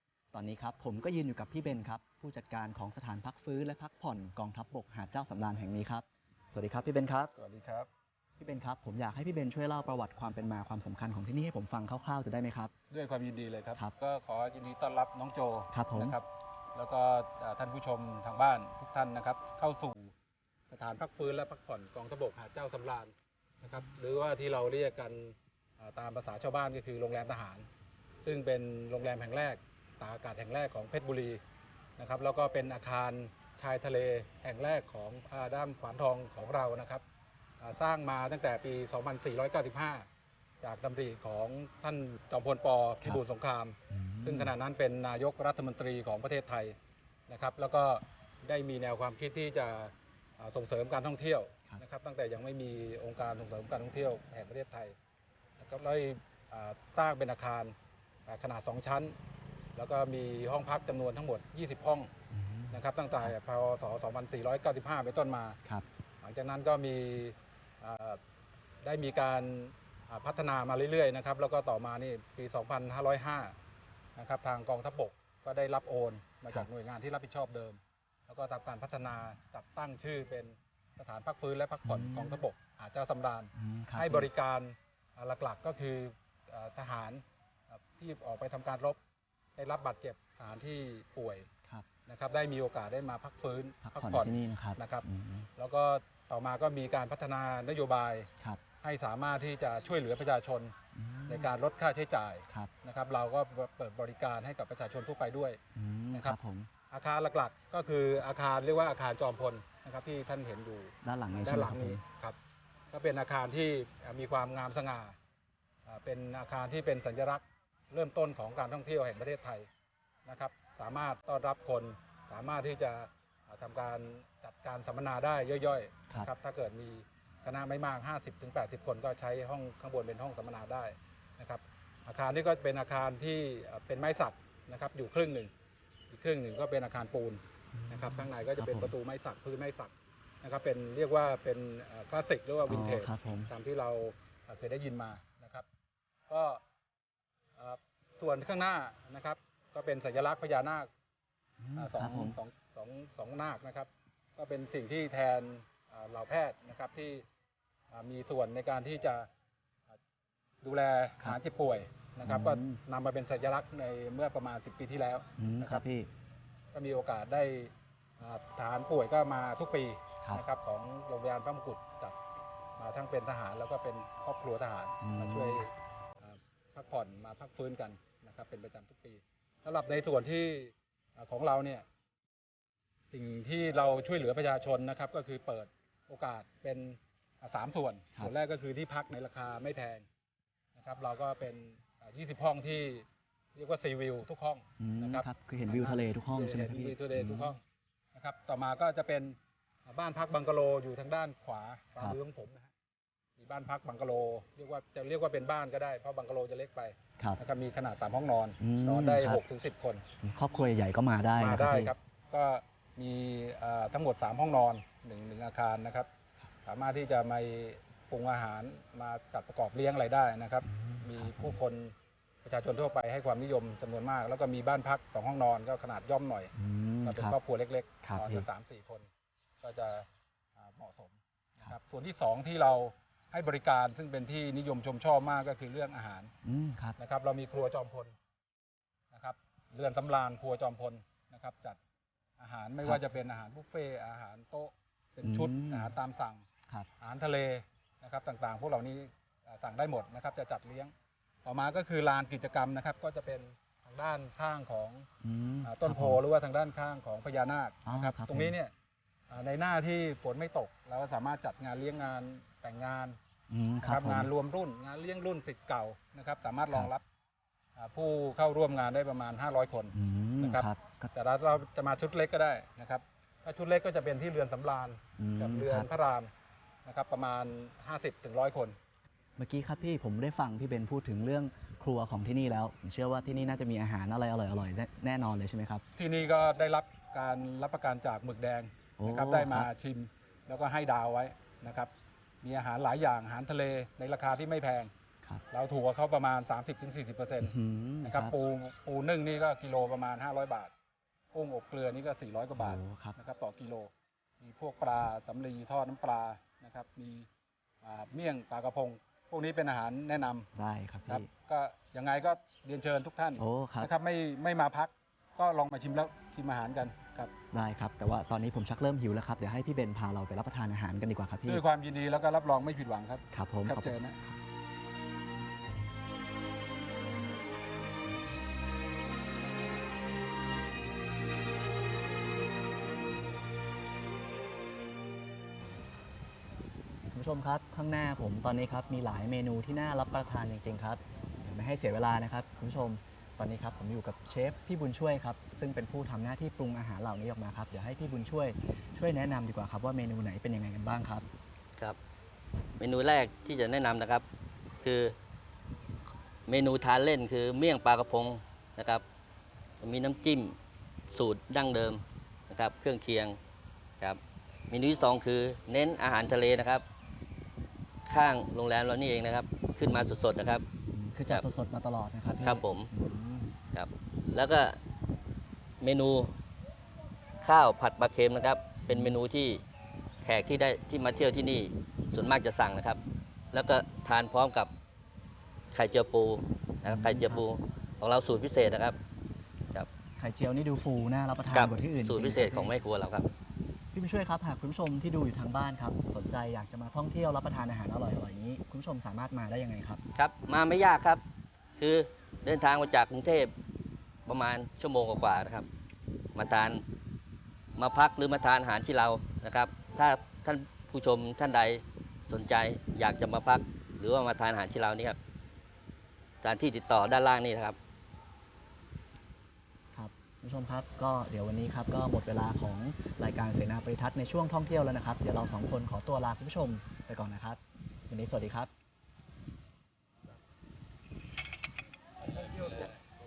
ตอนนี้ครับผมก็ยืนอยู่กับพี่เบนครับ ผู้จัดการของสถานพักฟื้นและพักผ่อนกองทัพบบกหาดเจ้าสำราญแห่งนี้ครับ สวัสดีครับพี่เบนครับ สวัสดีครับ พี่เบนครับผมอยากให้พี่เบนช่วยเล่าประวัติความเป็นมาความสำคัญของที่นี่ให้ผมฟังคร่าวๆจะได้ไหมครับ ด้วยความยินดีเลยครับ ครับก็ขอยินดีต้อนรับน้องโจครับผม นะครับ แล้วก็เอ่อท่านผู้ชมทางบ้านทุกท่านนะครับ เข้าสู่สถานพักฟื้นและพักผ่อนกองทพบกหาดเจ้าสำราญ นะครับหรือว่าที่เราเรียกกันเอ่อตามภาษาชาวบ้านก็คือโรงแรมทหาร ซึ่งเป็นโรงแรมแห่งแรกตากอากาศแห่งแรกของเพชรบุรีนะครับแล้วก็เป็นอาคารชายทะเลแห่งแรกของอาด้ามขวานทองของเรานะครับอ่าสร้างมาตั้งแต่ปี 2495 จากดำริของท่านจอมพลปพิบูลสงคราม ซึ่งขณะนั้นเป็นนายกรัฐมนตรีของประเทศไทยนะครับแล้วก็ได้มีแนวความคิดที่จะอ่า ส่งเสริมการท่องเที่ยวครับนะครับตั้งแต่ยังไม่มีองค์การส่งเสริมการท่องเที่ยวแห่งประเทศไทยนะครับแล้วได้อ่าสร้างเป็นอาคารอ่าขนาด 2 ชั้น แล้วก็มีห้องพักจำนวนทั้งหมด 20 ห้องอืมนะครับตั้งแต่พศ 2495 เป็นต้นมาครับหลังจากนั้นก็มีอ่าได้มีการอ่าพัฒนามาเรื่อยๆนะครับแล้วก็ต่อมานี่ปี 2505 นะครับทางกองทัพบกก็ได้รับโอนมาจากครับหน่วยงานที่รับผิดชอบเดิม แล้วก็ทำการพัฒนาจัดตั้งชื่อเป็นสถานพักฟื้นและพักผ่อนกองทัพบกอาจเจ้าสำราญอืมครับให้บริการอ่าหลักๆก็คืออ่าทหารอ่าที่ออกไปทำการรบได้รับบาดเจ็บทหารที่ป่วยครับนะครับได้มีโอกาสได้มาพักฟื้นพักผ่อนที่นี่นะครับนะครับอืมแล้วก็ต่อมาก็มีการพัฒนานโยบายครับให้สามารถที่จะช่วยเหลือประชาชนอืมในการลดค่าใช้จ่ายครับนะครับ เราก็เปิดบริการให้กับประชาชนทั่วไปด้วยอืมนะคครัรับบผม อาคารหลักๆ ก็คืออาคารเรียกว่าอาคารจอมพลนะครับที่ท่านเห็นอยู่ด้านหลังนี้ด้าใช่นไหมหลัคงรับผนี้มครับก็เป็นอาคารที่มีความงามสง่าอ่าเป็นอาคารที่เป็นสัญลักษณ์เริ่มต้นของการท่องเที่ยวแห่งประเทศไทยนะครับ สามารถต้อนรับคนสามารถที่จะอ่าทำการจัดการสัมมนาได้ย่อยๆครับนะครับถ้าเกิดมีคณะไม่มาก 50-80 คนก็ใช้ห้องข้างบนเป็นห้องสัมมนาได้นะครับอาคารนี้ก็เป็นอาคารที่เอ่อเป็นไม้สักนะครับอยู่ครึ่งหนึ่ง อีกครึ่งหนึ่งก็เป็นอาคารปูนนะครับข้างในก็จะเป็นครับผมประตูไม้สักพื้นไม้สักนะครับเป็นเรียกว่าเป็นเอ่อคลาสสิกหรือว่าวินเทจอ๋อครับผมตามที่เราเอ่อเคยได้ยินมานะครับ ก็เอ่อส่วนข้างหน้านะครับ ก็เป็นสัญลักษณ์พญานาคอืมอ่าสอคงรับผมสองสองสองนาคนะครับ ก็เป็นสิ่งที่แทนเอ่อเหล่าแพทย์นะครับที่อ่ามีส่วนในการที่จะอ่าดูแลหาเจ็บป่วย นะครับ ก็นำมาเป็นสัญลักษณ์ในเมื่อประมาณ 10 ปีที่แล้วอืมนะคครัรับบพี่ ก็มีโอกาสได้อ่าทหารป่วยก็มาทุกปีครับ นะครับของโรงพยาบาลพระมงกุฎจัดมาทั้งเป็นทหารแล้วก็เป็นครอบครัวทหารอืม มาช่วยอ่าพักผ่อนมาพักฟื้นกันนะครับเป็นประจำทุกปีสำหรับในส่วนที่อ่าของเราเนี่ยสิ่งที่เราช่วยเหลือประชาชนนะครับ ก็คือเปิดโอกาสเป็นอ่าสามส่วน ครับ ส่วนแรกก็คือที่พักในราคาไม่แพงนะครับ เราก็เป็นอ่า 20 ห้องที่เรียกว่าซีวิวทุกห้องอืมนะครับครับคือเห็นวิวทะเลทุกห้องใช่ไหมครับเห็นพี่วิวทะเลทุกห้องนะครับ ต่อมาก็จะเป็นบ้านพักบังกะโลอยู่ทางด้านขวาขวามือของผมนะฮะมีบ้านพักบังกะโลเรียกว่าจะเรียกว่าเป็นบ้านก็ได้เพราะบังกะโลจะเล็กไปครับ นะครับมีขนาด 3 ห้องนอน อืมนอนได้ครับ6ถึง10คน ครอบครัวใหญ่ๆก็มาได้มานะได้พี่ครับ ก็มีเอ่อทั้งหมด 3 ห้องนอนหนึ่งหนึ่งอาคารนะครับ สามารถที่จะมา ปรุงอาหารมาจัดประกอบเลี้ยงอะไรได้นะครับอืมีครับผู้คนประชาชนทั่วไปให้ความนิยมจำนวนมาก แล้วก็มีบ้านพักสองห้องนอนก็ขนาดย่อมหน่อยอืมก็เป็นครับครอบครัวเล็กครับๆนอนพี่กันสามสี่คน ก็จะอ่าเหมาะสมนะครับส่วนที่สองที่เราให้บริการซึ่งเป็นที่นิยมชมชอบมากก็คือเรื่องอาหาร อืมครับ นะครับเรามีครัวจอมพลนะครับเรือนสำราญครัวจอมพลนะครับ จัดอาหารไม่ครับว่าจะเป็นอาหารบุฟเฟ่ต์อาหารโต๊ะเป็นชุดอืม อาหารตามสั่ง ครับ อาหารทะเล นะครับต่างๆ พวกเหล่านี้อ่าสั่งได้หมดนะครับ จะจัดเลี้ยงต่อมาก็คือลานกิจกรรมนะครับ ก็จะเป็นทางด้านข้างของอืมอ่าต้นโพครับผมหรือว่าทางด้านข้างของพญานาค อ๋อนะครับครับตรงนี้เนี่ยอ่าในหน้าที่ฝนไม่ตก เราก็สามารถจัดงานเลี้ยงงานแต่งงานอืมนะคครัรับบผม งานรวมรุ่น งานเลี้ยงรุ่นสิทธิ์เก่านะครับ สามารถครับรองรับอ่าผู้เข้าร่วมงานได้ประมาณ 500 คน อืมนะครับ ครับก็แต่เราเราจะมาชุดเล็กก็ได้นะครับ ถ้าชุดเล็กก็จะเป็นที่เรือนสำราญอืมกับเรือคนรับพระราม นะครับประมาณ 50-100ถึง100 คน เมื่อกี้ครับพี่ผมได้ฟังพี่เบนพูดถึงเรื่องครัวของที่นี่แล้วผมเชื่อว่าที่นี่น่าจะมีอาหารอะไรอร่อยๆแน่แน่นอนเลยใช่ไหมครับ ที่นี่ก็ได้รับการรับประกันจากหมึกแดงนะครับโอ้ได้มาครับ ชิมแล้วก็ให้ดาวไว้นะครับมีอาหารหลายอย่างอาหารทะเลในราคาที่ไม่แพง ครับเราถูกกว่าเขาประมาณ 30-40%อื้อหือนะครับปูปูนึ่งนี่ก็กิโลประมาณ 500 บาทกุ้งอบเกลือนี่ก็ 400กว่าบาทโอ้ครับ นะครับต่อกิโล มีพวกปลาสำลีทอดน้ำปลา นะครับ มีอ่าเมี่ยงปลากระพง พวกนี้เป็นอาหารแนะนำได้ครับครับ พี่ ก็ยังไงก็เรียนเชิญทุกท่านโอ้ครับ นะครับไม่ไม่มาพักก็ลองมาชิมแล้วชิมอาหารกันครับ ได้ครับ แต่ว่าตอนนี้ผมชักเริ่มหิวแล้วครับ เดี๋ยวให้พี่เบนพาเราไปรับประทานอาหารกันดีกว่าครับพี่ ด้วยความยินดีแล้วก็รับรองไม่ผิดหวังครับ ครับผมครับขอบเจคุณอนะ ผู้ชมครับ ข้างหน้าผมตอนนี้ครับมีหลายเมนูที่น่ารับประทานจริงๆครับเดี๋ยวไม่ให้เสียเวลานะครับคุณผู้ชมตอนนี้ครับผมอยู่กับเชฟพี่บุญช่วยครับซึ่งเป็นผู้ทำหน้าที่ปรุงอาหารเหล่านี้ออกมาครับเดี๋ยวให้พี่บุญช่วยช่วยแนะนำดีกว่าครับว่าเมนูไหนเป็นยังไงกันบ้างครับ ครับเมนูแรกที่จะแนะนำนะครับ คือเมนูทานเล่นคือเมี่ยงปลากระพงนะครับ มีน้ำจิ้มสูตรดั้งเดิมนะครับ เครื่องเคียงครับเมนูที่สองคือเน้นอาหารทะเลนะครับ ข้างโรงแรมเรานี่เองนะครับ ขึ้นมาสดๆนะครับ คือจัดสดๆมาตลอดนะครับพี่ครับผมอืมครับ แล้วก็เมนูข้าวผัดปลาเค็มนะครับ เป็นเมนูที่แขกที่ได้ที่มาเที่ยวที่นี่ส่วนมากจะสั่งนะครับ แล้วก็ทานพร้อมกับไข่เจียวปูนะครับไข่เจียวปูของเราสูตรพิเศษนะครับ ครับไข่เจียวนี่ดูฟูน่ารับประทานกับกว่าที่อื่นสูตรจงๆพิเศษคบของแม่ครัวเราครับ พี่บุญช่วยครับหากคุณผู้ชมที่ดูอยู่ทางบ้านครับ สนใจอยากจะมาท่องเที่ยวรับประทานอาหารอร่อยๆอย่างนี้ คุณผู้ชมสามารถมาได้ยังไงครับ ครับ มาไม่ยากครับ คือเดินทางมาจากกรุงเทพประมาณชั่วโมงกว่าๆนะครับ มาทานมาพักหรือมาทานอาหารที่เรานะครับ ถ้าท่านผู้ชมท่านใดสนใจอยากจะมาพัก หรือว่ามาทานอาหารที่เรานี่ครับสถานที่ติดต่อด้านล่างนี่นะครับ ชมครับก็เดี๋ยววันนี้ครับก็หมดเวลาของรายการเสนาปริทัศน์ในช่วงท่องเที่ยวแล้วนะครับ เดี๋ยวเราสองคนขอตัวลาคุณผู้ชมไปก่อนนะครับ วันนี้สวัสดีครับ